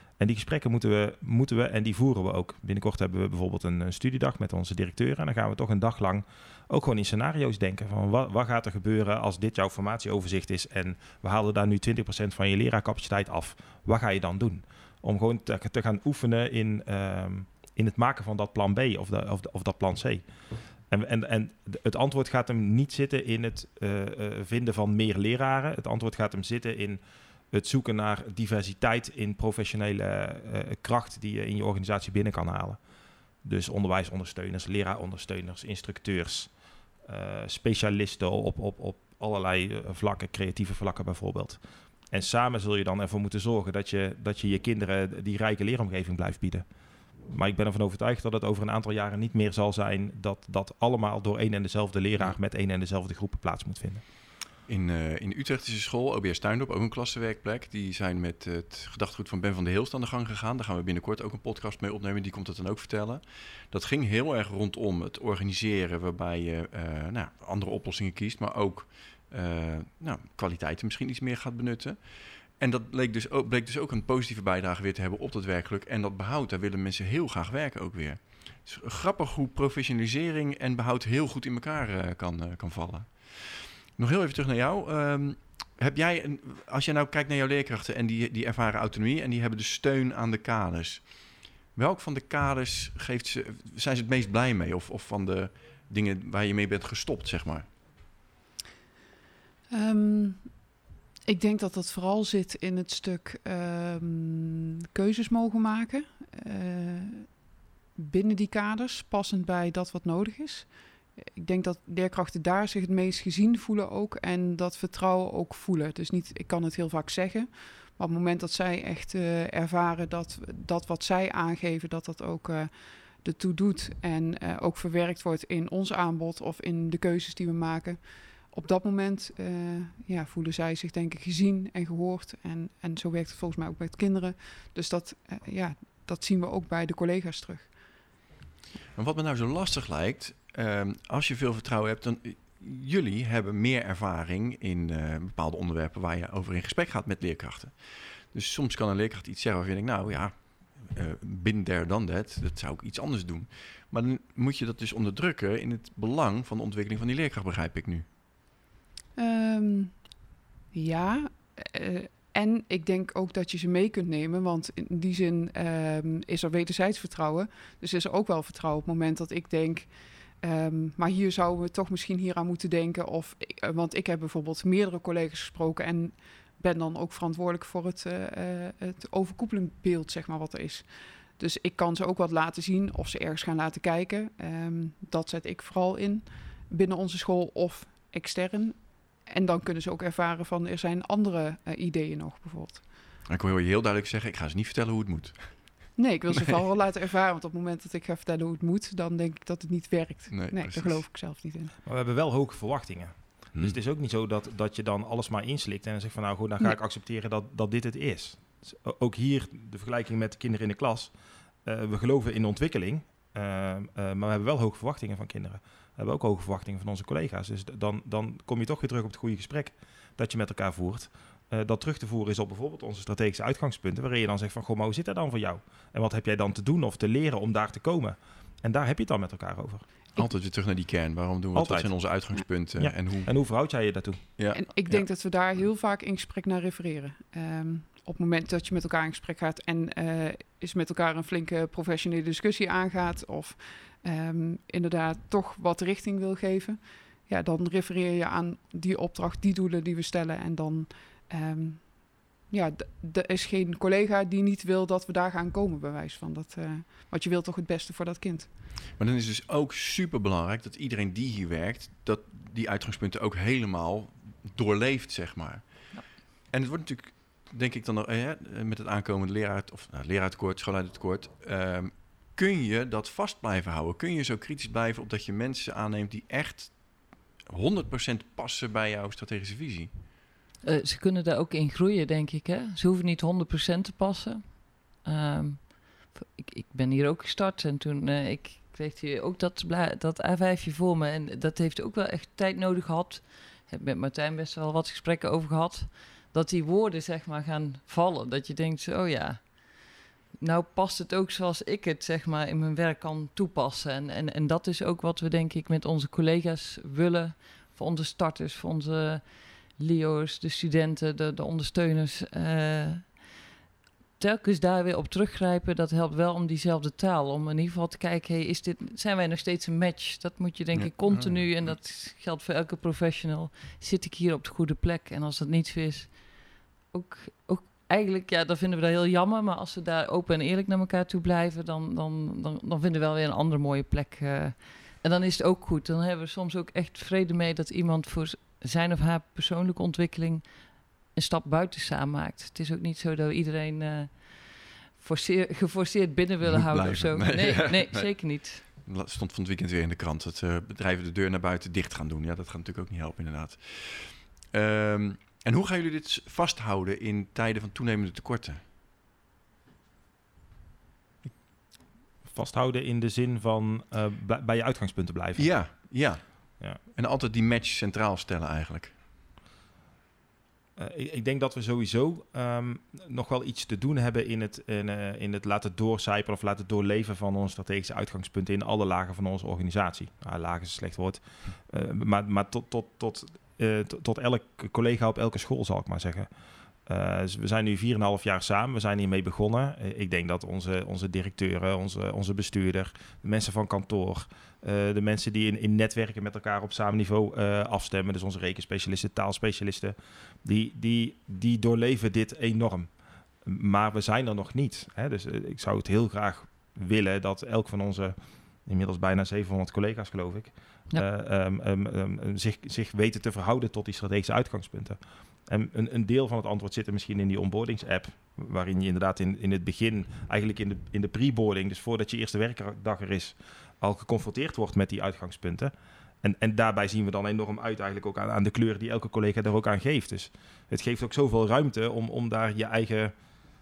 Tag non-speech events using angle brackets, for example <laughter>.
En die gesprekken moeten we, moeten we en die voeren we ook. Binnenkort hebben we bijvoorbeeld een, studiedag met onze directeur. En dan gaan we toch een dag lang ook gewoon in scenario's denken. Van wat, wat gaat er gebeuren als dit jouw formatieoverzicht is en we halen daar nu 20% van je leraarcapaciteit af. Wat ga je dan doen? Om gewoon te, gaan oefenen in, uh, in het maken van dat plan B of, of, of dat plan C. En, en, en het antwoord gaat hem niet zitten in het uh, uh, vinden van meer leraren. Het antwoord gaat hem zitten in het zoeken naar diversiteit in professionele uh, kracht die je in je organisatie binnen kan halen. Dus onderwijsondersteuners, leraarondersteuners, instructeurs, uh, specialisten op, op, op allerlei vlakken, creatieve vlakken bijvoorbeeld. En samen zul je dan ervoor moeten zorgen dat je dat je, je kinderen die rijke leeromgeving blijft bieden. Maar ik ben ervan overtuigd dat het over een aantal jaren niet meer zal zijn dat dat allemaal door één en dezelfde leraar met één en dezelfde groepen plaats moet vinden. In, uh, in is een school, OBS Tuindorp, ook een klassenwerkplek. Die zijn met het gedachtegoed van Ben van der Heelst aan de gang gegaan. Daar gaan we binnenkort ook een podcast mee opnemen. Die komt het dan ook vertellen. Dat ging heel erg rondom het organiseren, waarbij je uh, nou, andere oplossingen kiest, maar ook uh, nou, kwaliteiten misschien iets meer gaat benutten. En dat bleek dus, ook, dus ook een positieve bijdrage weer te hebben op dat werkgeluk. En dat behoud, daar willen mensen heel graag werken ook weer. Dus grappig hoe professionalisering en behoud heel goed in elkaar kan, kan vallen. Nog heel even terug naar jou. Um, heb jij, een, als je nou kijkt naar jouw leerkrachten en die, die ervaren autonomie en die hebben de steun aan de kaders. Welk van de kaders geeft ze, zijn ze het meest blij mee? Of, of van de dingen waar je mee bent gestopt, zeg maar? Um, ik denk dat dat vooral zit in het stuk um, keuzes mogen maken. Uh, binnen die kaders, passend bij dat wat nodig is ik denk dat leerkrachten daar zich het meest gezien voelen ook en dat vertrouwen ook voelen. Dus niet, ik kan het heel vaak zeggen, maar op het moment dat zij echt uh, ervaren dat dat wat zij aangeven, dat dat ook uh, ertoe doet en uh, ook verwerkt wordt in ons aanbod of in de keuzes die we maken. Op dat moment ja, voelen zij zich denk ik gezien en gehoord. En, en zo werkt het volgens mij ook bij het kinderen. Dus dat, ja, dat zien we ook bij de collega's terug. En wat me nou zo lastig lijkt, um, als je veel vertrouwen hebt, dan jullie hebben meer ervaring in uh, bepaalde onderwerpen waar je over in gesprek gaat met leerkrachten. Dus soms kan een leerkracht iets zeggen waarvan je denkt, nou ja, uh, bin there dan dat, dat zou ik iets anders doen. Maar dan moet je dat dus onderdrukken in het belang van de ontwikkeling van die leerkracht, begrijp ik nu. Um, ja, en ik denk ook dat je ze mee kunt nemen, want in die zin um, is er wederzijds vertrouwen. Dus is er ook wel vertrouwen op het moment dat ik denk, Um, maar hier zouden we toch misschien hier aan moeten denken. Of, uh, want ik heb bijvoorbeeld meerdere collega's gesproken en ben dan ook verantwoordelijk voor het, uh, het overkoepelend beeld, zeg maar, wat er is. Dus ik kan ze ook wat laten zien of ze ergens gaan laten kijken. Ehm, dat zet ik vooral in binnen onze school of extern. En dan kunnen ze ook ervaren van er zijn andere ideeën nog bijvoorbeeld. Ik wil je heel duidelijk zeggen, ik ga ze niet vertellen hoe het moet. Nee, ik wil ze vooral laten ervaren. Want op het moment dat ik ga vertellen hoe het moet, dan denk ik dat het niet werkt. Nee, nee daar geloof ik zelf niet in. Maar we hebben wel hoge verwachtingen. Dus het is ook niet zo dat, dat je dan alles maar inslikt en dan zegt van nou goed, dan ga ik accepteren dat, dat dit het is. Dus ook hier de vergelijking met de kinderen in de klas. Uh, we geloven in de ontwikkeling, uh, uh, maar we hebben wel hoge verwachtingen van kinderen. We hebben ook hoge verwachtingen van onze collega's. Dus dan, dan kom je toch weer terug op het goede gesprek dat je met elkaar voert. Dat terug te voeren is op bijvoorbeeld onze strategische uitgangspunten, waarin je dan zegt van goh, maar hoe zit dat dan voor jou? En wat heb jij dan te doen of te leren om daar te komen? En daar heb je het dan met elkaar over. Altijd weer terug naar die kern. Waarom doen we Altijd. dat? zijn onze uitgangspunten. Ja. En, hoe... en hoe verhoud jij je daartoe? Ja. En ik denk dat we daar heel vaak in gesprek naar refereren. Um, op het moment dat je met elkaar in gesprek gaat en uh, is met elkaar een flinke professionele discussie aangaat, of um, inderdaad toch wat richting wil geven, ja, dan refereer je aan die opdracht, die doelen die we stellen. En dan um, ja, er is geen collega die niet wil dat we daar gaan komen, bij wijze van. Dat, uh, want je wilt toch het beste voor dat kind. Maar dan is het dus ook super belangrijk dat iedereen die hier werkt, dat die uitgangspunten ook helemaal doorleeft, zeg maar. Ja. En het wordt natuurlijk, denk ik dan eh, met het aankomende leraar, of nou, leraartekort, schoolleidertekort, um, kun je dat vast blijven houden? Kun je zo kritisch blijven op dat je mensen aanneemt die echt 100% passen bij jouw strategische visie? Uh, ze kunnen daar ook in groeien, denk ik. Hè? Ze hoeven niet 100% te passen. Um, ik, ik, ben hier ook gestart en toen uh, ik kreeg hier ook dat, dat A5 voor me. En dat heeft ook wel echt tijd nodig gehad. Ik heb met Martijn best wel wat gesprekken over gehad. Dat die woorden zeg maar gaan vallen. Dat je denkt, oh ja, nou past het ook zoals ik het zeg maar in mijn werk kan toepassen. En, en, en dat is ook wat we denk ik met onze collega's willen. Voor onze starters, voor onze Leo's, de studenten, de, de ondersteuners. Uh, telkens daar weer op teruggrijpen, dat helpt wel om diezelfde taal. Om in ieder geval te kijken, hey, is dit, zijn wij nog steeds een match? Dat moet je denk ik continu, en dat geldt voor elke professional. Zit ik hier op de goede plek? En als dat niet zo is, ook, ook eigenlijk, ja, dan vinden we dat heel jammer. Maar als we daar open en eerlijk naar elkaar toe blijven, dan, dan, dan, dan vinden we wel weer een andere mooie plek. Uh, en dan is het ook goed. Dan hebben we soms ook echt vrede mee dat iemand voor zijn of haar persoonlijke ontwikkeling een stap buiten samen maakt. Het is ook niet zo dat we iedereen uh, forceer, geforceerd binnen willen houden of zo. Nee, <laughs> nee, nee, zeker niet. Stond van het weekend weer in de krant dat uh, bedrijven de deur naar buiten dicht gaan doen. Ja, dat gaat natuurlijk ook niet helpen, inderdaad. Um, en hoe gaan jullie dit vasthouden in tijden van toenemende tekorten? Vasthouden in de zin van uh, bij je uitgangspunten blijven. Ja, ja. Ja. En altijd die match centraal stellen eigenlijk. Uh, ik, ik, denk dat we sowieso um, nog wel iets te doen hebben in het, in, uh, in het laten doorcijpelen of laten doorleven van onze strategische uitgangspunten in alle lagen van onze organisatie. Nou, laag is een slecht woord, uh, maar, maar tot, tot, tot, tot elk collega op elke school zal ik maar zeggen. Uh, we zijn nu 4,5 jaar samen, we zijn hiermee begonnen. Uh, ik denk dat onze, onze directeuren, onze, onze bestuurder, de mensen van kantoor, uh, de mensen die in, in netwerken met elkaar op samen niveau afstemmen, dus onze rekenspecialisten, taalspecialisten, die, die, die doorleven dit enorm. Maar we zijn er nog niet. Hè? Dus ik zou het heel graag willen dat elk van onze, inmiddels bijna 700 collega's geloof ik, ja. um, um, zich, zich weten te verhouden tot die strategische uitgangspunten. En een, een, deel van het antwoord zit er misschien in die onboardings-app, waarin je inderdaad in, in het begin, eigenlijk in de, in de pre-boarding, dus voordat je eerste werkdag er is, al geconfronteerd wordt met die uitgangspunten. En, en daarbij zien we dan enorm uit eigenlijk ook aan, aan de kleur die elke collega er ook aan geeft. Dus het geeft ook zoveel ruimte om, om daar je eigen,